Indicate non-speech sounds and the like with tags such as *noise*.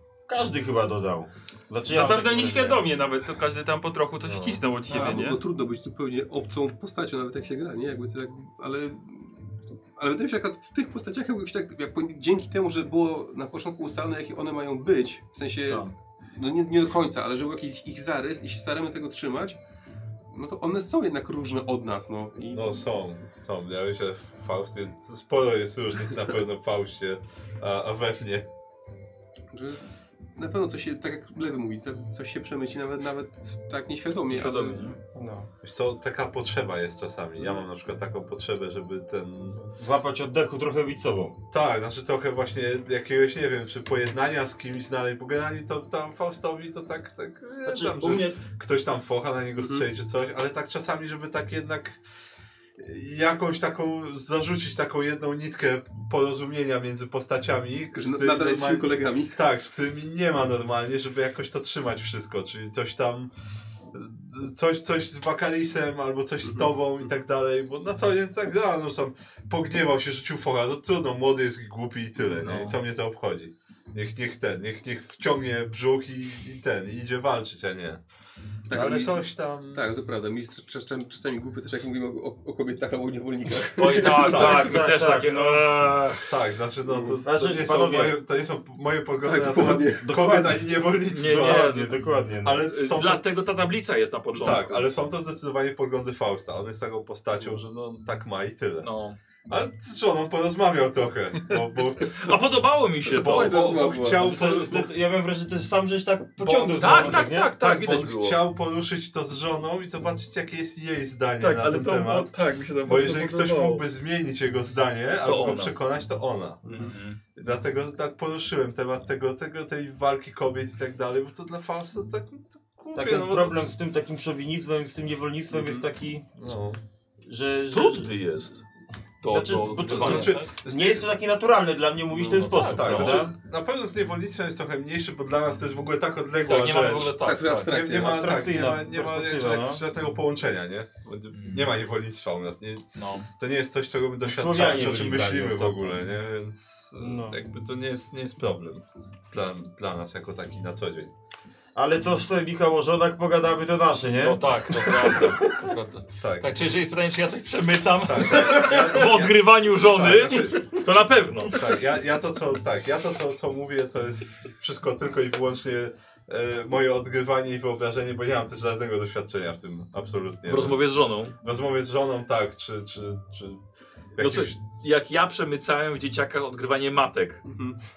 Każdy chyba dodał. Znaczy, ja mam Zapewne takie nieświadomie nawet, to każdy tam po trochu coś No. wcisnął od siebie, A, nie? bo, bo trudno być zupełnie obcą postacią, nawet jak się gra, nie? Jakby to tak, ale... Ale wydaje mi się, że akurat w tych postaciach jakoś tak, jak, po- dzięki temu, że było na początku ustalone, jakie one mają być, w sensie, Tak. no nie, nie do końca, ale że był jakiś ich zarys i się staramy tego trzymać, no to one są jednak różne od nas, no. I No są, są. Ja myślę, w Faustie sporo jest różnic na pewno w Faustie, a, a we mnie. że na pewno coś się, tak jak Lewy mówi, co- coś się przemyci nawet, nawet tak nieświadomie. Świadomie, ale... nie? No. Wiesz co, taka potrzeba jest czasami. Ja mam na przykład taką potrzebę, żeby ten... Złapać oddechu, trochę być sobą. Tak, znaczy trochę właśnie jakiegoś, nie wiem, czy pojednania z kimś znaleźć, bo generalnie to tam Faustowi to tak, tak, e, Znaczy, tam, u że- mnie ktoś tam focha na niego Mhm. strzeli czy coś, ale tak czasami, żeby tak jednak jakąś taką, zarzucić taką jedną nitkę porozumienia między Znaczy, postaciami, z Że którymi, nadal jesteśmy normalnie, kolegami. tak, z którymi nie ma normalnie, żeby jakoś to trzymać wszystko, czyli coś tam y, coś, coś z Bakarisem albo coś Mhm. z tobą i tak dalej, bo na co dzień tak da, no tam pogniewał się, rzucił focha, no trudno, młody jest głupi i tyle, No. nie? I co mnie to obchodzi? Niech, niech ten, niech, niech wciągnie brzuch i, i ten, i idzie walczyć, a nie. No Tak, ale mi- coś tam. Tak, to prawda. Mistrz czasem, czasami głupy też jak mówimy o, o, o kobietach albo o niewolnikach. Oj, tak, tak, my tak, też tak, takie. no. eee. Tak, znaczy no to, Znaczy, to, nie, panowie- są moje, to nie są moje poglądy Tak, na temat dokładnie. kobiet Dokładnie. ani niewolnictwa. Nie, nie. Dokładnie, dokładnie. No. Ale są to, Dlatego ta tablica jest na początku. tak, ale są to zdecydowanie poglądy Fausta. On jest taką postacią, że no tak ma i tyle. No. Ale z żoną porozmawiał trochę, bo, bo, A podobało mi się to. bo, fajna bo, bo rozmowa była. chciał... To, to, to, ja miałem wrażenie, że ty sam żeś tak pociągnął. Bo- to tak, może, tak, nie? tak, tak, Tak, widać bo było. chciał poruszyć to z żoną i zobaczyć jakie jest jej zdanie Tak, na ale ten No, to było, temat. tak, mi się tam Bo bardzo jeżeli ktoś podobało. mógłby zmienić jego zdanie albo go ona. przekonać, to ona. Mhm. Dlatego tak poruszyłem temat tego, tego tej walki kobiet i tak dalej, bo to dla Fausta tak to głupie, Tak, no ten bo problem to- z tym takim szowinizmem, z tym niewolnictwem jest taki, No. że... że Trudny jest. To, Znaczy, do bo to- odbywania, znaczy, tak? Z Nie jest to takie naturalne dla mnie mówić w ten no sposób, tak, prawda? znaczy, na pewno z niewolnictwem jest trochę mniejszy, bo dla nas to jest w ogóle tak odległa Tak, nie ma w ogóle rzecz. tak. Tak, to tak. Nie, nie ma, tak, nie ma, nie ma Abstrakcyjna jakże- perspektywa, no. Mm. żadnego połączenia, nie? Bo Nie ma niewolnictwa u nas. Nie, No. to nie jest coś, czego my Słowianie doświadczamy, czy o czym byli brani myślimy w ostatnio. ogóle, nie? Więc e, No. jakby to nie jest, nie jest problem dla, dla nas jako taki na co dzień. Ale co z tym Michał o żonach pogadamy, to nasze, nie? To tak, to prawda. Akurat to- Tak. Tak, czy jeżeli jest pytanie, czy ja coś przemycam *laughs* tak, tak. Ja- w odgrywaniu żony, tak, znaczy, to na pewno. Tak, ja, ja to, co, tak, ja to co, co mówię, to jest wszystko tylko i wyłącznie e, moje odgrywanie i wyobrażenie, bo nie mam też żadnego doświadczenia w tym, absolutnie. W rozmowie z żoną. w rozmowie z żoną, tak, czy... czy, czy No co, jakimś- jak ja przemycałem w dzieciakach odgrywanie matek, Mhm.